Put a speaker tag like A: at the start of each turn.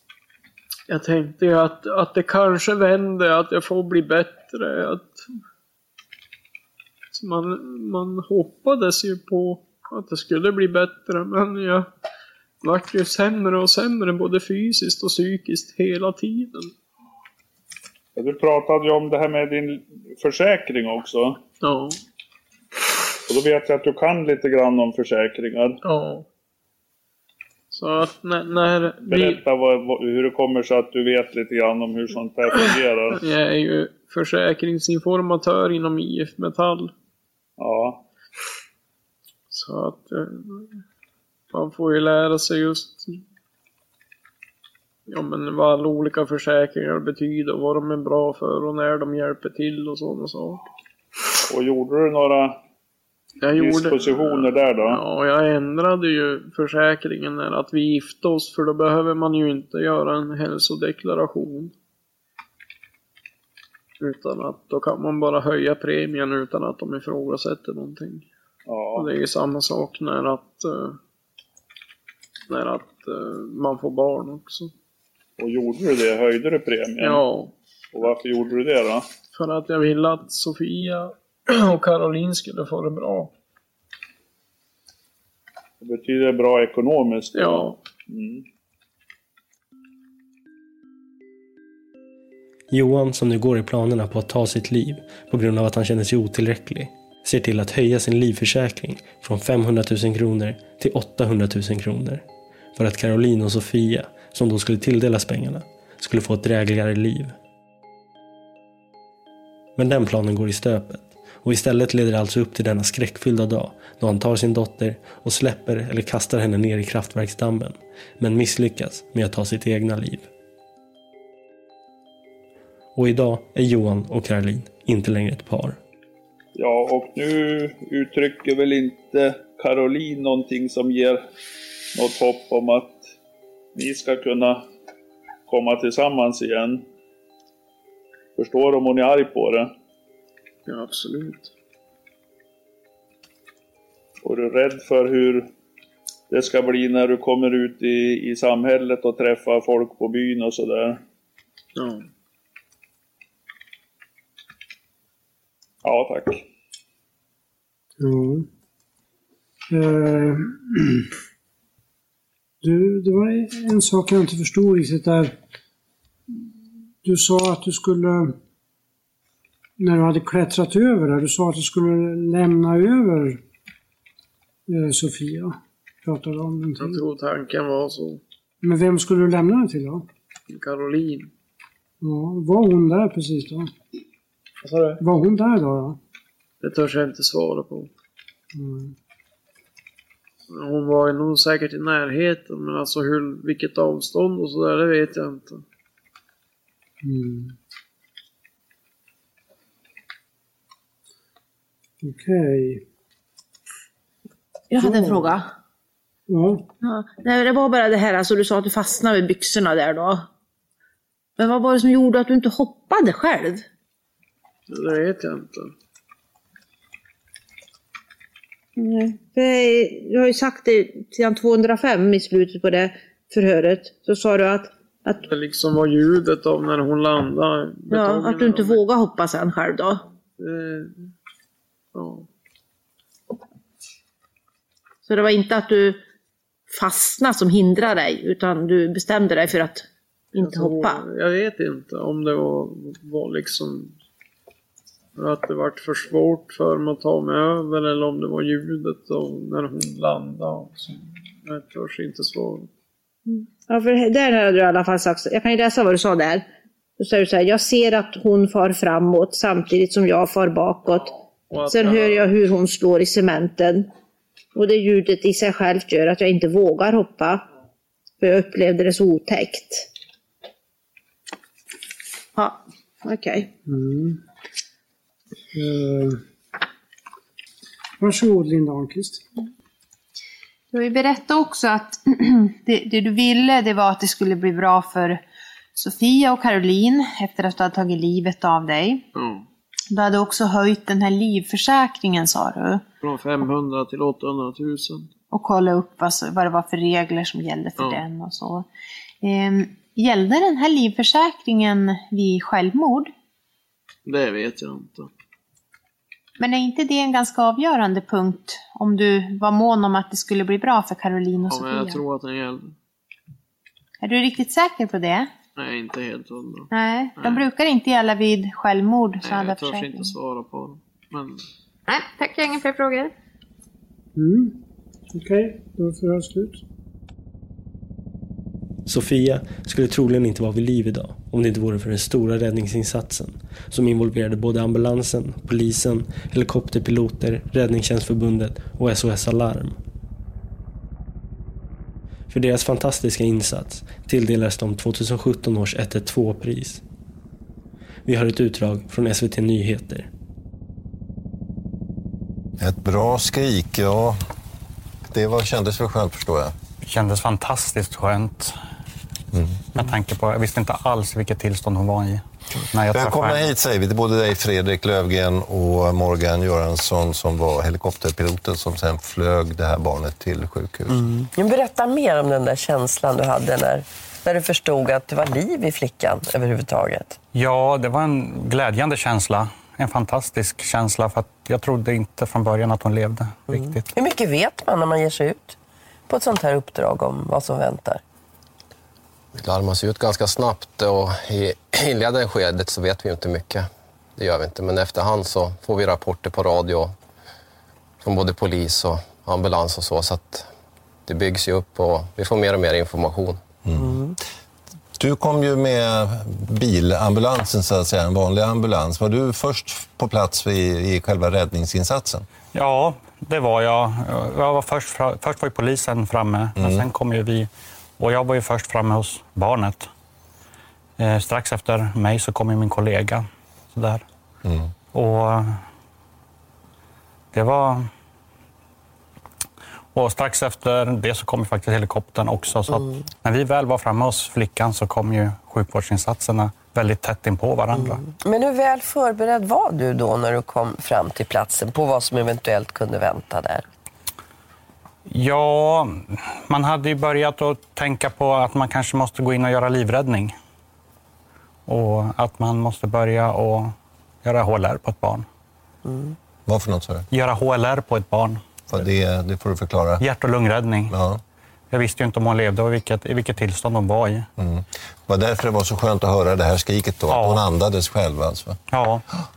A: jag tänkte ju att, att det kanske vänder, att jag får bli bättre. Att, man, man hoppades ju på att det skulle bli bättre, men jag vart ju sämre och sämre både fysiskt och psykiskt hela tiden.
B: Du pratade ju om det här med din försäkring också.
A: Ja,
B: Och då vet jag att du kan lite grann om försäkringar.
A: ja. Så att när, när
B: Berätta vad, vad, hur det kommer sig att du vet lite grann om hur sånt här fungerar.
A: jag är ju försäkringsinformatör inom IF Metall.
B: Ja,
A: Så att eh, man får ju lära sig just ja, men vad alla olika försäkringar betyder och vad de är bra för och när de hjälper till och sådana saker.
B: och gjorde du några
A: Jag gjorde,
B: dispositioner där då?
A: Ja, jag ändrade ju försäkringen när att vi gifte oss för då behöver man ju inte göra en hälsodeklaration. Utan att då kan man bara höja premien utan att de ifrågasätter någonting. Och
B: Ja,
A: det är ju samma sak när att, eh, när att eh, man får barn också.
B: och gjorde du det? Höjde du premien?
A: Ja,
B: Och varför gjorde du det då?
A: för att jag ville att Sofia och Caroline skulle få det bra.
B: Det betyder bra ekonomiskt?
A: Ja,
B: Mm.
C: Johan, som nu går i planerna på att ta sitt liv på grund av att han känner sig otillräcklig, ser till att höja sin livförsäkring från 500 000 kronor till 800 000 kronor. För att Caroline och Sofia, som då skulle tilldelas pengarna, skulle få ett drägligare liv. Men den planen går i stöpet och istället leder det alltså upp till denna skräckfyllda dag då han tar sin dotter och släpper eller kastar henne ner i kraftverksdammen men misslyckas med att ta sitt egna liv. Och idag är Johan och Caroline inte längre ett par.
B: Ja, och nu uttrycker väl inte Caroline någonting som ger något hopp om att ni ska kunna komma tillsammans igen. Förstår om hon är arg på det?
A: ja absolut.
B: Och du är rädd för hur det ska bli när du kommer ut i, i samhället och träffar folk på byn och sådär?
A: Ja.
B: Ja, tack.
D: Ja. Eh, Du, det var en sak jag inte förstod riktigt där. Du sa att du skulle, när du hade klättrat över där, du sa att du skulle lämna över eh, Sofia. Pratade om
A: Jag
D: någonting.
A: tror tanken var så.
D: Men vem skulle du lämna den till då?
A: Caroline.
D: Ja, var hon där precis då?
A: Vad sa du?
D: Var hon där då? då?
A: Det törs jag inte svara på.
D: Mm.
A: Hon var nog säkert i närheten, men alltså hur, vilket avstånd och sådär, det vet jag inte.
D: Mm. Okej.
E: Jag hade en fråga.
D: Ja.
E: Ja, nej, det var bara det här, alltså du sa att du fastnade vid byxorna där då. Men vad var det som gjorde att du inte hoppade själv?
A: Det vet jag inte.
E: Nej. Jag har ju sagt det sedan 205 i slutet på det förhöret. Så sa du att, att,
A: Det liksom var ljudet av när hon landade.
E: ja, att du inte vågar hoppa sen själv då.
A: Eh, Ja.
E: Så det var inte att du fastnade som hindrade dig, utan du bestämde dig för att inte
A: Alltså,
E: hoppa.
A: Jag vet inte om det var, var liksom att det vart för svårt för mig att ta mig över eller om det var ljudet och när hon landade. så. Jag törs inte svara.
E: Ja, för där hade du i alla fall sagt, jag kan ju läsa vad du sa där. Då säger du så här, jag ser att hon far framåt samtidigt som jag far bakåt. Sen
A: jag-
E: hör jag hur hon slår i cementen. Och det ljudet i sig självt gör att jag inte vågar hoppa. För jag upplevde det så otäckt. Ja, okej.
D: Mm. Eh. Varsågod Linda Ahlqvist.
F: Du vill berätta också att det, det du ville det var att det skulle bli bra för Sofia och Caroline efter att du hade tagit livet av dig.
A: Ja.
F: Du hade också höjt den här livförsäkringen sa du.
A: Från 500 till 800 000.
F: Och kollat upp vad, vad det var för regler som gällde för
A: Ja.
F: den och så. Ehm, Gällde den här livförsäkringen vid självmord?
A: Det vet jag inte.
F: Men är inte det en ganska avgörande punkt om du var mån om att det skulle bli bra för Caroline och
A: Ja,
F: Sofia?
A: jag tror att den gällde.
F: Är du riktigt säker på det?
A: Nej, inte helt hundra.
F: Nej, de brukar inte gälla vid självmord,
A: Nej, jag törs
F: försäkringar.
A: inte svara på det. Men
F: Nej, tack. Jag har inga fler frågor.
D: Mm. Okej, då är förhöret slut.
C: Sofia skulle troligen inte vara vid liv idag om det inte vore för den stora räddningsinsatsen som involverade både ambulansen, polisen, helikopterpiloter, Räddningstjänstförbundet och SOS Alarm. För deras fantastiska insats tilldelades de 2017 års 112-pris. Vi har ett utdrag från SVT Nyheter.
G: Ett bra skrik, ja. Det var, kändes väl skönt förstår jag.
H: Det kändes fantastiskt skönt. Med tanke på, jag visste inte alls vilket tillstånd hon var i. När jag
G: Välkomna
H: träffade henne.
G: hit säger vi till både dig Fredrik Lövgren och Morgan Göransson som var helikopterpiloten som sen flög det här barnet till sjukhus.
I: Men berätta mer om den där känslan du hade när, när du förstod att det var liv i flickan överhuvudtaget.
H: Ja, det var en glädjande känsla. En fantastisk känsla för att jag trodde inte från början att hon levde riktigt.
I: Hur mycket vet man när man ger sig ut på ett sånt här uppdrag om vad som väntar?
J: Vi larmas ut ganska snabbt och i inledande skedet så vet vi inte mycket. Det gör vi inte, men efterhand så får vi rapporter på radio från både polis och ambulans och så, så att det byggs ju upp och vi får mer och mer information.
G: Du kom ju med bilambulansen, så att säga, en vanlig ambulans. Var du först på plats i, i själva räddningsinsatsen?
H: Ja, det var jag. jag var först, först var ju polisen framme, men sen kom ju vi. Och jag var ju först framme hos barnet. Eh, strax efter mig så kom ju min kollega. Sådär. Och eh, det var... Och strax efter det så kom ju faktiskt helikoptern också. Så att när vi väl var framme hos flickan så kom ju sjukvårdsinsatserna väldigt tätt in på varandra.
I: Men hur väl förberedd var du då när du kom fram till platsen på vad som eventuellt kunde vänta där?
H: Ja, man hade ju börjat att tänka på att man kanske måste gå in och göra livräddning. Och att man måste börja och göra HLR på ett barn.
G: Vad för något sa du?
H: Göra HLR på ett barn.
G: Det, det får du förklara.
H: Hjärt och lungräddning.
G: Ja.
H: Jag visste ju inte om hon levde och vilket, i vilket tillstånd hon var i.
G: Mm. Det var därför det var så skönt att höra det här skriket då,
H: Ja.
G: att hon andades själv alltså.
H: Ja,